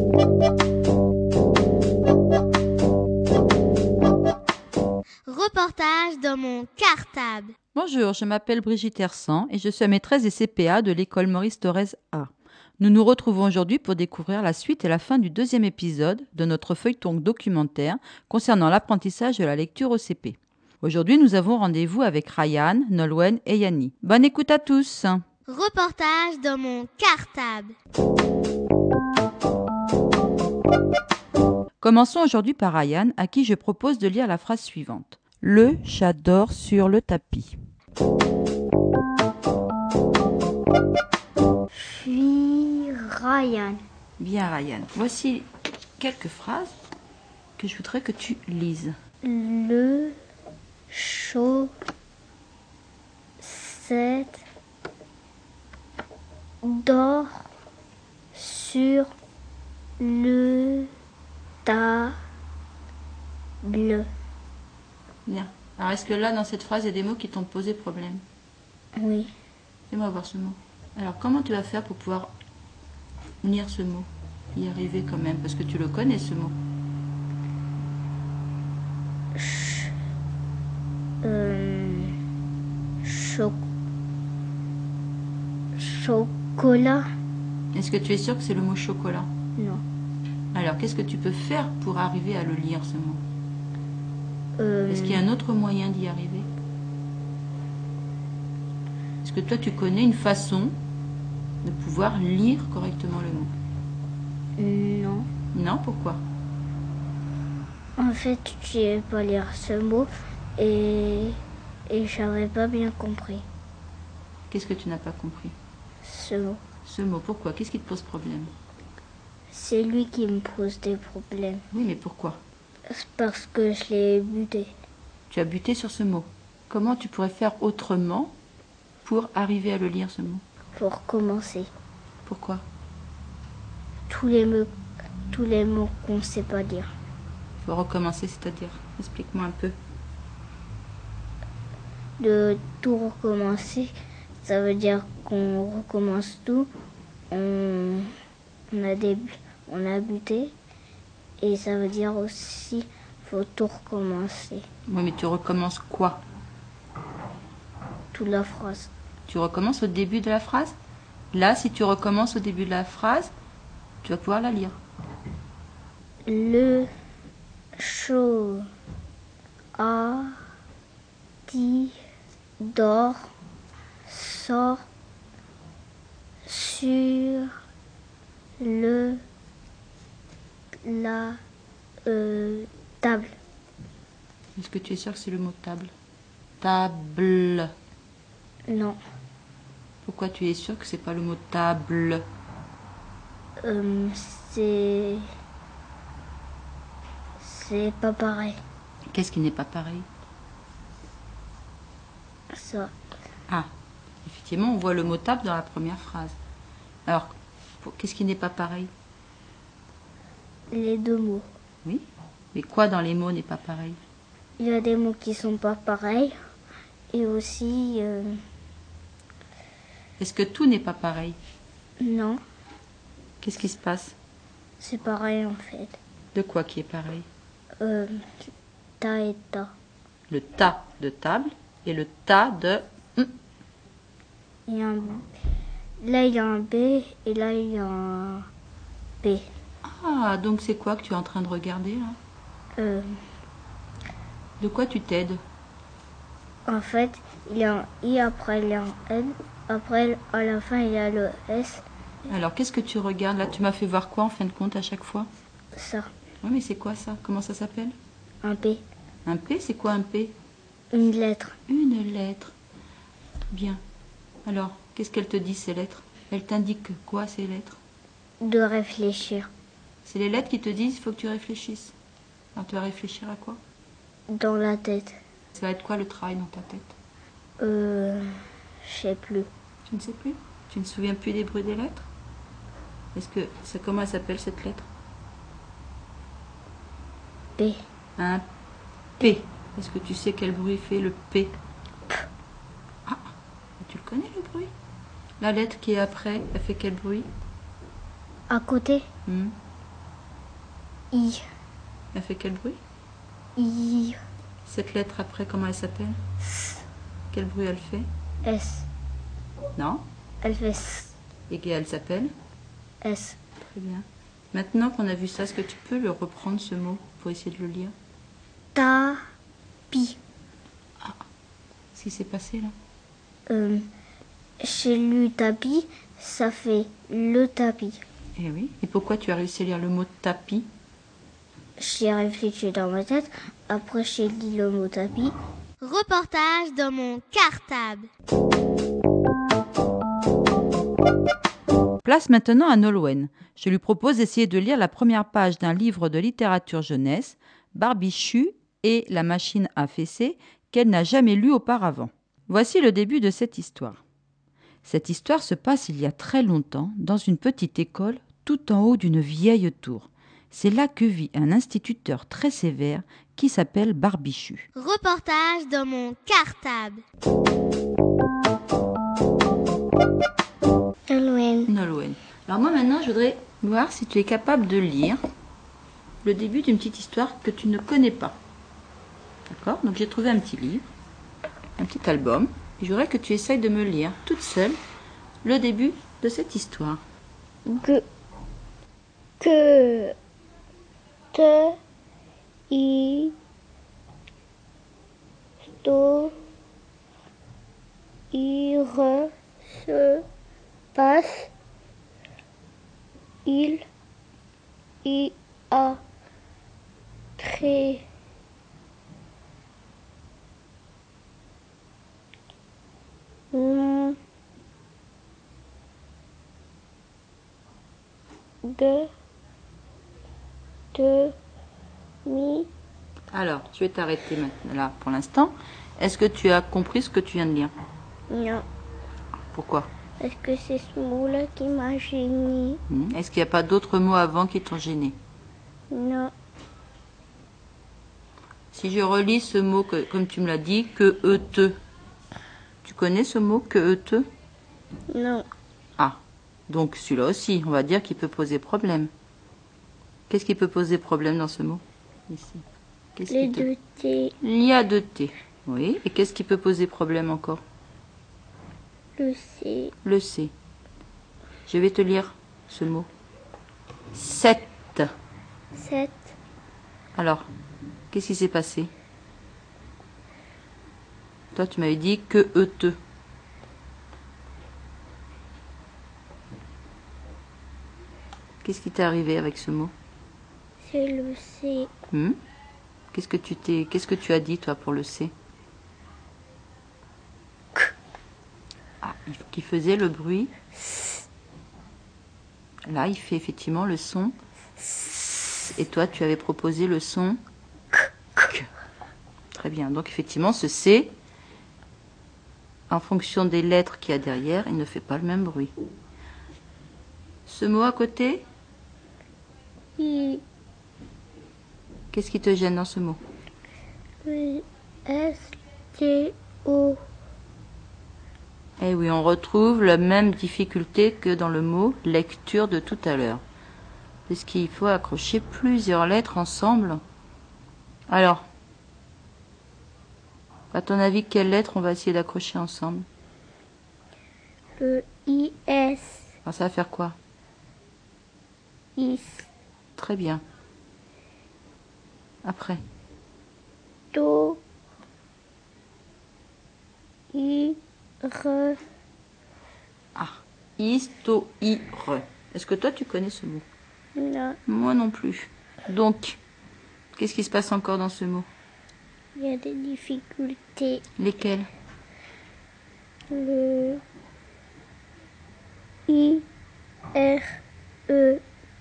Reportage dans mon cartable. Bonjour, je m'appelle Brigitte Hersan et je suis maîtresse des CPA de l'école Maurice Thorez A. Nous nous retrouvons aujourd'hui pour découvrir la suite et la fin du deuxième épisode de notre feuilleton documentaire concernant l'apprentissage de la lecture au CP. Aujourd'hui, nous avons rendez-vous avec Ryan, Nolwenn et Yanni. Bonne écoute à tous Reportage dans mon cartable. Commençons aujourd'hui par Ryan, à qui je propose de lire la phrase suivante. Le chat dort sur le tapis. suis Ryan. Bien Ryan, voici quelques phrases que je voudrais que tu lises. Le chaussette dort sur le table. Bien. Alors est-ce que là, dans cette phrase, il y a des mots qui t'ont posé problème Oui. Fais-moi voir ce mot. Alors comment tu vas faire pour pouvoir lire ce mot Y arriver quand même, parce que tu le connais ce mot. Ch- euh, cho- chocolat. Est-ce que tu es sûr que c'est le mot chocolat Non. Alors qu'est-ce que tu peux faire pour arriver à le lire ce mot Euh, Est-ce qu'il y a un autre moyen d'y arriver Est-ce que toi, tu connais une façon de pouvoir lire correctement le mot non. Non, pourquoi En fait, je sais pas lire ce mot et, et j'avais pas bien compris Qu'est-ce que tu n'as pas compris ce mot. Ce mot, pourquoi Qu'est-ce qui te pose problème C'est lui qui me pose des problèmes Oui, mais pourquoi C'est parce que je l'ai buté. Tu as buté sur ce mot. Comment tu pourrais faire autrement pour arriver à le lire, ce mot Pour commencer, Pourquoi tous les mots, tous les mots qu'on sait pas dire. Il faut recommencer, c'est-à-dire Explique-moi un peu. De tout recommencer, ça veut dire qu'on recommence tout. On, on a des, on a buté et ça veut dire aussi faut tout recommencer. Oui, mais tu recommences quoi Toute la phrase. Tu recommences au début de la phrase Là, si tu recommences au début de la phrase, tu vas pouvoir la lire. Le chaud a dit dort sort sur le la euh, table Est-ce que tu es sûr que c'est le mot table Table. non Pourquoi tu es sûr que c'est pas le mot table euh, c'est c'est pas pareil Qu'est-ce qui n'est pas pareil ça Ah, effectivement, on voit le mot table dans la première phrase. Alors, pour- qu'est-ce qui n'est pas pareil les deux mots Oui Mais quoi dans les mots n'est pas pareil Il y a des mots qui sont pas pareils. Et aussi, euh, Est-ce que tout n'est pas pareil non, Qu'est-ce qui se passe c'est pareil en fait. De quoi qui est pareil Euh, ta et ta. Le tas de table et le tas de... Hum, Il y a un- Là, il y a un B et là, il y a un B. Ah, donc c'est quoi que tu es en train de regarder là Euh, De quoi tu t'aides en fait, il y a un I, après il y a un N, après à la fin, il y a le S, Alors, qu'est-ce que tu regardes Là, tu m'as fait voir quoi en fin de compte à chaque fois ça, Oui, mais c'est quoi ça Comment ça s'appelle un P, Un P, c'est quoi un P une lettre. Une lettre. Bien. Alors, qu'est-ce qu'elle te dit ces lettres Elle t'indique quoi ces lettres De réfléchir C'est les lettres qui te disent il faut que tu réfléchisses. Alors, tu vas réfléchir à quoi dans la tête. Ça va être quoi le travail dans ta tête Euh, je sais plus. Tu ne sais plus Tu ne te souviens plus des bruits des lettres Est-ce que ça comment elle s'appelle cette lettre B, Un P. Est-ce que tu sais quel bruit fait le P Ah, tu le connais le bruit La lettre qui est après, elle fait quel bruit À côté, Hmm, I. Elle fait quel bruit I. Cette lettre après, comment elle s'appelle Quel bruit elle fait S. Non Elle fait S. Et elle s'appelle S. Très bien. Maintenant qu'on a vu ça, est-ce que tu peux le reprendre ce mot pour essayer de le lire Ta. Pi. Ce qui s'est passé là Euh, chez le tapis, ça fait le tapis. Eh oui. Et pourquoi tu as réussi à lire le mot tapis J'ai réfléchi dans ma tête. Après, j'ai dit le mot tapis. Reportage dans mon cartable. Place maintenant à Nolwenn. Je lui propose d'essayer de lire la première page d'un livre de littérature jeunesse, Barbichu et la machine à fesser, qu'elle n'a jamais lu auparavant. Voici le début de cette histoire. Cette histoire se passe il y a très longtemps, dans une petite école, tout en haut d'une vieille tour. C'est là que vit un instituteur très sévère qui s'appelle Barbichu. Reportage dans mon cartable. Nolwenn. Nolwenn. Alors moi maintenant, je voudrais voir si tu es capable de lire le début d'une petite histoire que tu ne connais pas. D'accord Donc j'ai trouvé un petit livre, un petit album. Et je voudrais que tu essayes de me lire toute seule le début de cette histoire. Que. Que. Te. I. Sto. Il. Re. Se. Passe. Il. I. A. Très. Hum. de de mi Alors, tu es arrêtée maintenant, là pour l'instant. Est-ce que tu as compris ce que tu viens de lire non Pourquoi parce que c'est ce mot là qui m'a gêné Hmm Est-ce qu'il n'y a pas d'autres mots avant qui t'ont gêné non Si je relis ce mot, que, comme tu me l'as dit, que e te. Tu connais ce mot que e te non Ah, donc celui-là aussi, on va dire qu'il peut poser problème. Qu'est-ce qui peut poser problème dans ce mot Ici. Qu'est-ce les qui te- deux t Il y a deux T. Oui, et qu'est-ce qui peut poser problème encore le c Le C. Je vais te lire ce mot. Sept. 7 Alors, qu'est-ce qui s'est passé Toi, tu m'avais dit que e te. Qu'est-ce qui t'est arrivé avec ce mot c'est le c Hmm Qu'est-ce que tu t'es qu'est-ce que tu as dit toi pour le C Ah, il- qui faisait le bruit. Là, il fait effectivement le son. Et toi, tu avais proposé le son. Très bien. Donc effectivement, ce C en fonction des lettres qu'il y a derrière, il ne fait pas le même bruit. Ce mot à côté, i qu'est-ce qui te gêne dans ce mot le s t o Eh oui, on retrouve la même difficulté que dans le mot lecture de tout à l'heure. Puisqu'il faut accrocher plusieurs lettres ensemble. Alors, à ton avis, quelles lettres on va essayer d'accrocher ensemble le i s Alors, Ah, Ça va faire quoi is Très bien. Après, do i re ah, istoire. Est-ce que toi, tu connais ce mot non Moi non plus. Donc, qu'est-ce qui se passe encore dans ce mot il y a des difficultés Lesquels le I R E